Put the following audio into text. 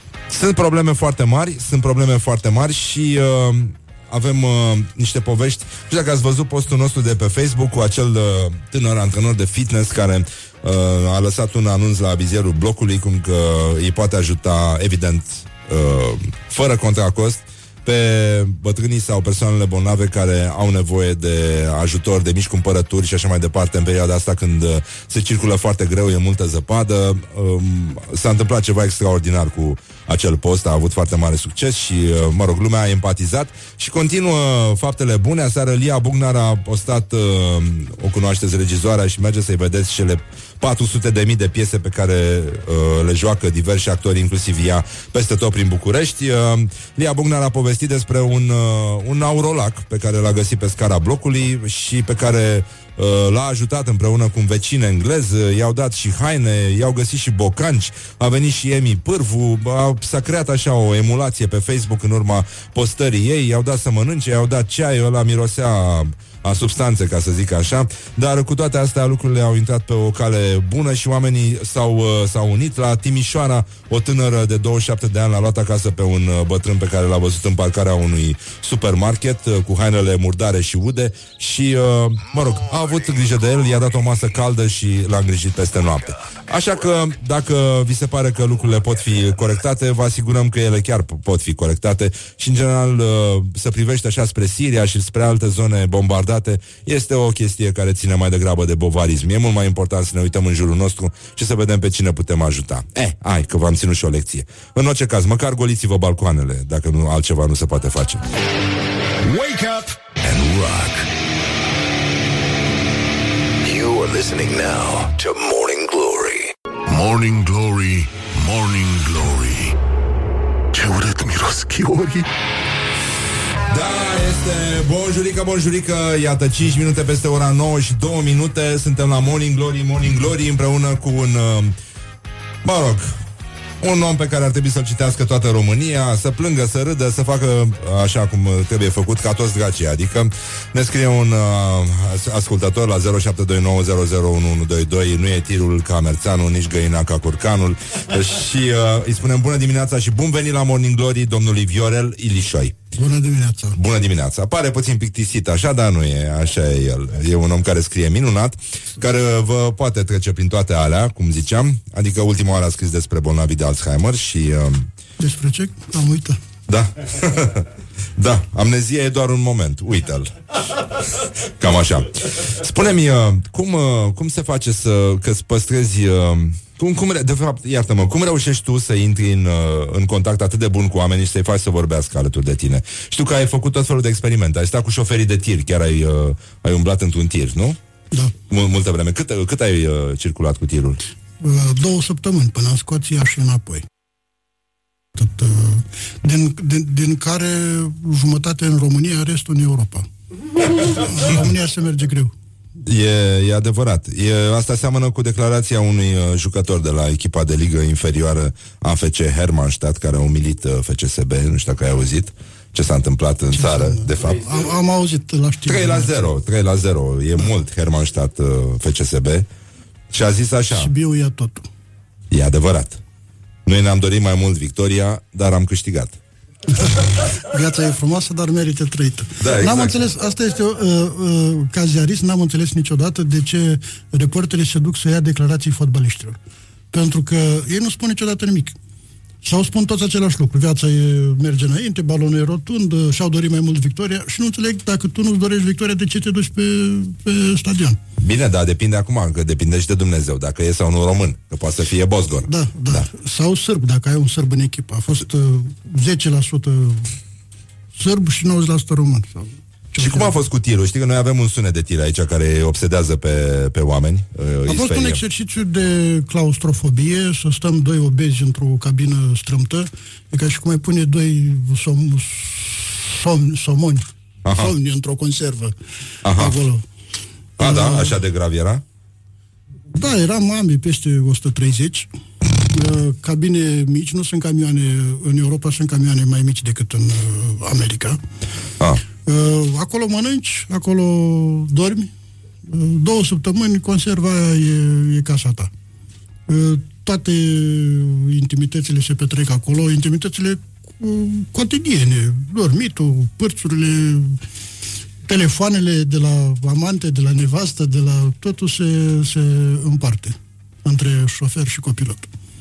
Sunt probleme foarte mari, sunt probleme foarte mari și uh, avem uh, niște povești. Nu știu dacă ați văzut postul nostru de pe Facebook cu acel uh, tânăr antrenor de fitness care uh, a lăsat un anunț la vizierul blocului cum că îi poate ajuta, evident, uh, fără contracost, pe bătrânii sau persoanele bolnave care au nevoie de ajutor, de mici cumpărături și așa mai departe în perioada asta când uh, se circulă foarte greu, e multă zăpadă. Um, s-a întâmplat ceva extraordinar cu acel post, a avut foarte mare succes și, uh, mă rog, lumea a empatizat și continuă faptele bune. Aseară Lia Bugnar a postat, uh, o cunoașteți regizoarea și merge să-i vedeți cele 400 de mii de piese pe care uh, le joacă diversi actori, inclusiv ea, peste tot prin București. Uh, Lia Bugnar a povestit despre un, uh, un aurolac pe care l-a găsit pe scara blocului și pe care uh, l-a ajutat împreună cu un vecin englez, uh, i-au dat și haine, i-au găsit și bocanci, a venit și Emi Pârvu, a, s-a creat așa o emulație pe Facebook în urma postării ei, i-au dat să mănânce, i-au dat ceai, ăla mirosea a substanțe, ca să zic așa, dar cu toate astea lucrurile au intrat pe o cale bună și oamenii s-au, uh, s-au unit. La Timișoara, o tânără de 27 de ani l-a luat acasă pe un uh, bătrân pe care l-a văzut în parcarea unui supermarket uh, cu hainele murdare și ude și, mă rog, a avut grijă de el, i-a dat o masă caldă și l-a îngrijit peste noapte. Așa că dacă vi se pare că lucrurile pot fi corectate, vă asigurăm că ele chiar p- pot fi corectate și în general uh, să privește așa spre Siria și spre alte zone bombardate este o chestie care ține mai degrabă de bovarism. E mult mai important să ne uităm în jurul nostru și să vedem pe cine putem ajuta. Eh, hai că v-am ținut și o lecție. În orice caz, măcar goliți-vă balcoanele, dacă nu altceva nu se poate face. Wake up and rock. You are listening now to Morning Glory. Morning Glory, Morning Glory. Ce urât miros chiorii Da, este bonjurică, bonjurică. Iată, 5 minute peste ora 9 și 2 minute. Suntem la Morning Glory, Morning Glory Împreună cu un, uh, mă rog un om pe care ar trebui să-l citească toată România, să plângă, să râdă, să facă uh, așa cum trebuie făcut, ca toți dracii. Adică ne scrie un uh, ascultător la 0729001122, nu e tirul ca Merțanul, nici găina ca curcanul. și uh, îi spunem bună dimineața și bun venit la Morning Glory domnului Viorel Ilișoi. Bună dimineața! Bună dimineața! Pare puțin plictisit așa, dar nu e, așa e el. E un om care scrie minunat, care vă poate trece prin toate alea, cum ziceam, adică ultima oară a scris despre bolnavii de Alzheimer și... Uh, Despre ce? Am uitat. da. da, amnezia e doar un moment, uită-l. Cam așa. Spune-mi, uh, cum, uh, cum se face să, că îți păstrezi... Uh, cum, cum, re- de fapt, iartă-mă, cum reușești tu să intri în, uh, în contact atât de bun cu oamenii și să-i faci să vorbească alături de tine? Știu că ai făcut tot felul de experimente, ai stat cu șoferii de tir, chiar ai, uh, ai umblat într-un tir, nu? Da. Mul- multă vreme. Cât, cât ai uh, circulat cu tirul? Uh, Două săptămâni până în Scoția și înapoi. Tot, uh, din, din, din care jumătate în România, restul în Europa. În România se merge greu. E, e adevărat. E, asta seamănă cu declarația unui uh, jucător de la echipa de ligă inferioară AFC Hermannstadt, care a umilit uh, FCSB, nu știu dacă ai auzit ce s-a întâmplat în țară, de fapt. Am, am auzit la știri. 3 la 0, 3 la 0, e mult Hermannstadt uh, FCSB și a zis așa, Sibiu ia totul. e adevărat. Noi ne-am dorit mai mult victoria, dar am câștigat. Viața e frumoasă, dar merită trăită. Da, N-am exact. înțeles, asta este, uh, uh, ca ziarist, n-am înțeles niciodată de ce reporterii se duc să ia declarații fotbaliștilor. Pentru că ei nu spun niciodată nimic. Sau spun toți același lucru. Viața e, merge înainte, balonul e rotund, uh, și-au dorit mai mult victoria și nu înțeleg dacă tu nu-ți dorești victoria, de ce te duci pe, pe stadion? Bine, dar depinde acum, că depinde și de Dumnezeu, dacă e sau nu român, că poate să fie Bosgor. Da, da, da. Sau sârb, dacă ai un sârb în echipă. A fost uh, 10% sârb și 90% român. Sau Și cum a fost cu tirul? Știi că noi avem un sunet de tir aici care obsedează pe, pe oameni. uh, A îi fost un sperie. exercițiu de claustrofobie, să stăm doi obezi într-o cabină strâmtă, e ca și cum ai pune doi som, som, somoni, Aha. somni într-o conservă Aha. acolo. A, da? Așa de grav era? Da, eram ambii peste 130. Uh, Cabine mici, nu sunt camioane, în Europa sunt camioane mai mici decât în uh, America. Ah. Uh, Acolo mănânci, acolo dormi. Uh, Două săptămâni, conserva aia e, e casa ta. Uh, Toate intimitățile se petrec acolo, intimitățile uh, cotidiene, dormitul, părțurile, telefoanele de la amante, de la nevastă, de la totul se, se împarte între șofer și copilot.